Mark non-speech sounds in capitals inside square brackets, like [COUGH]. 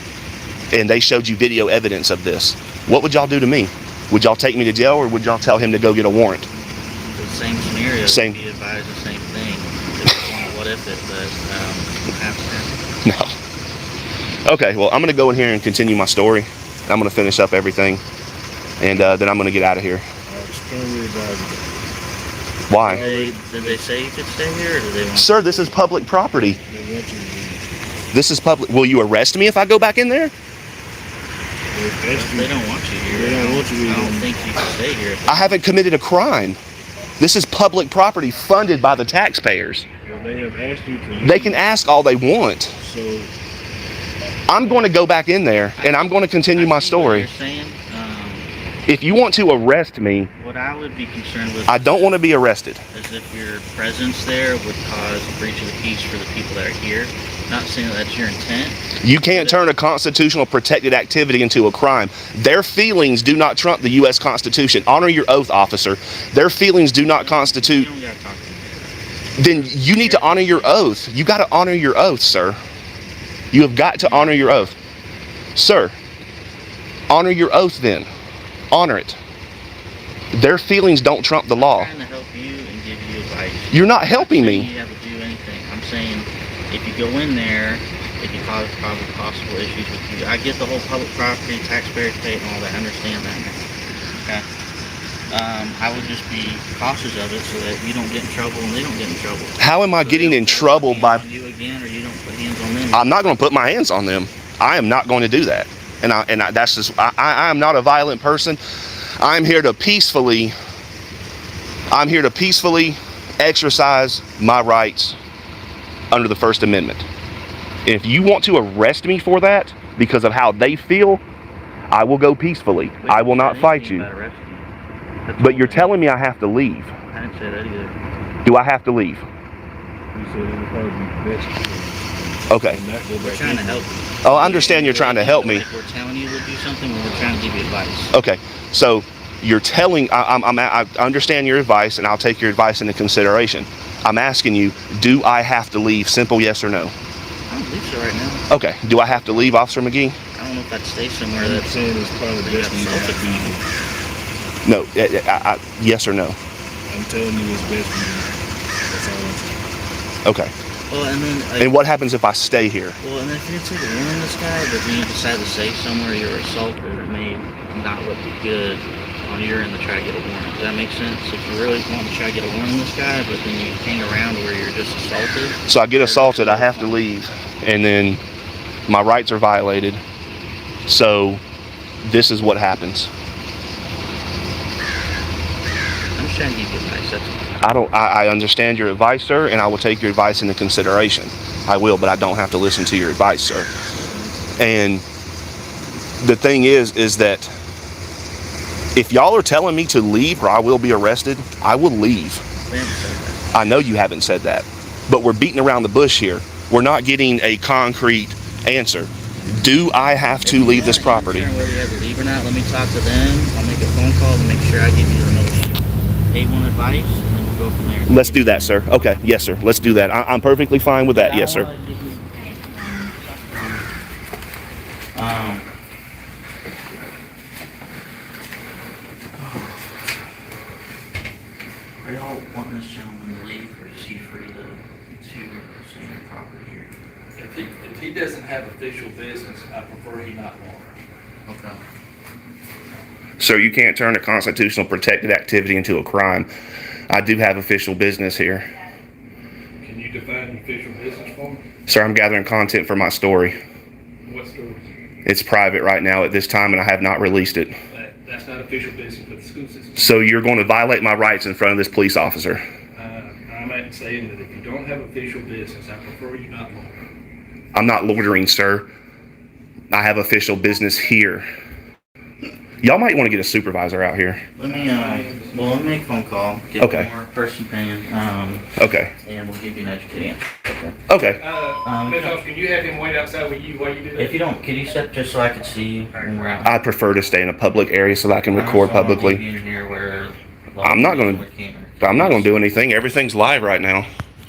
and they showed you video evidence of this, what would y'all do to me? Would y'all take me to jail or would y'all tell him to go get a warrant? [LAUGHS] The same scenario. Same. He advised the same thing. It's kind of what if it, but um, absent. No. Okay, well, I'm going to go in here and continue my story. and I'm going to finish up everything and uh, then I'm going to get out of here. I was totally about Why? They, did they say you could stay here, or did they want? Sir, this is public property. they want you to be. This is public. Will you arrest me if I go back in there? They arrest you. They don't want you here. They don't want you I don't here. think you can stay here. I haven't committed a crime. This is public property funded by the taxpayers. Well, They have asked you to. They can ask all they want. So I'm going to go back in there and I'm going to continue I my see what story. You're saying, um, If you want to arrest me, what I would be concerned with. I don't want to be arrested. as if your presence there would cause a breach of the peace for the people that are here. Not saying that that's your intent. You can't turn a constitutional protected activity into a crime. Their feelings do not trump the U.S. Constitution. Honor your oath, officer. Their feelings do not You constitute. don't gotta talk to me. Then you need to honor your oath. You got to honor your oath, sir. You have got to honor your oath. Sir, honor your oath then. Honor it. Their feelings don't trump the law. I'm trying to help you and give you advice. You're not Uh, helping Saying me. You have to do anything. I'm saying if you go in there, it can cause probably possible issues with you. I get the whole public property, taxpayers pay and all that. I understand that. Okay. Um, I would just be cautious of it so that you don't get in trouble and they don't get in trouble. How am I So they getting in don't put trouble hands by on you again, or you don't put hands on them. I'm not going to put my hands on them. I am not going to do that. And I, and I, that's just, I, I I am not a violent person. I'm here to peacefully, I'm here to peacefully exercise my rights under the First Amendment. If you want to arrest me for that because of how they feel, I will go peacefully. I will not fight you. But you're telling me I have to leave. I didn't say that either. Do I have to leave? he said it would probably be best to Okay. not go back. We're trying to in. help. Oh, I understand you're trying to help me. Like we're telling you to do something, when we're trying to give you advice. Okay, so you're telling I, I'm, I'm I understand your advice and I'll take your advice into consideration. I'm asking you, do I have to leave? Simple yes or no. I don't believe so right now. Okay, do I have to leave, Officer McGee? I don't know if I'd stay somewhere I'm that's. saying it's probably They best got to not something. be. here. No. I, I, I, yes or no. I'm telling you it's best to not. That's all I'm saying. Okay. Well, and then. Like, Mm-hmm. And what happens if I stay here? well, and if you take a warning this guy, but then you decide to stay somewhere, you're assaulted, it may not look good on your end to try to get a warning. Does that make sense? If you really want to try to get a warning this guy, but then you hang around where you're just assaulted. So I get assaulted, I have to leave, and then my rights are violated. So this is what happens. I'm just trying to give you advice. That's all. I don't. I, I understand your advice, sir, and I will take your advice into consideration. I will, but I don't have to listen to your advice, sir. And the thing is, is that if y'all are telling me to leave or I will be arrested, I will leave. They haven't said that. I know you haven't said that, but we're beating around the bush here. We're not getting a concrete answer. Do I have If to you leave this want to property? determine Whether you have to leave or not, let me talk to them. I'll make a phone call to make sure I give you the most they want advice, and then we'll go from there. Let's do that, sir. Okay, yes, sir. Let's do that. I, I'm perfectly fine with that. I Yes, sir. wanna give you- Um, Are y'all wanting this gentleman to leave, or is he free to, to stay in the property here? If he, if he doesn't have official business, I prefer he not water. Okay. Sir, you can't turn a constitutional protected activity into a crime. I do have official business here. Can you define official business for me? Sir, I'm gathering content for my story. What's the, It's private right now at this time and I have not released it. that, that's not official business with the school system. So you're going to violate my rights in front of this police officer. Uh, I'm at saying that if you don't have official business, I prefer you not water. I'm not loitering, sir. I have official business here. Y'all might want to get a supervisor out here. Let me, um, well, let me make a phone call. get Okay. more Person opinion, um, Okay. and we'll give you an educated answer. Um, Okay. Uh, Ms. Hobbs, can you have him wait outside with you while you do that? If you don't, can you step just so I can see you when we're out? I prefer to stay in a public area so that I can record publicly. I'm I'm not gonna- I'm not going to do anything. Everything's live right now.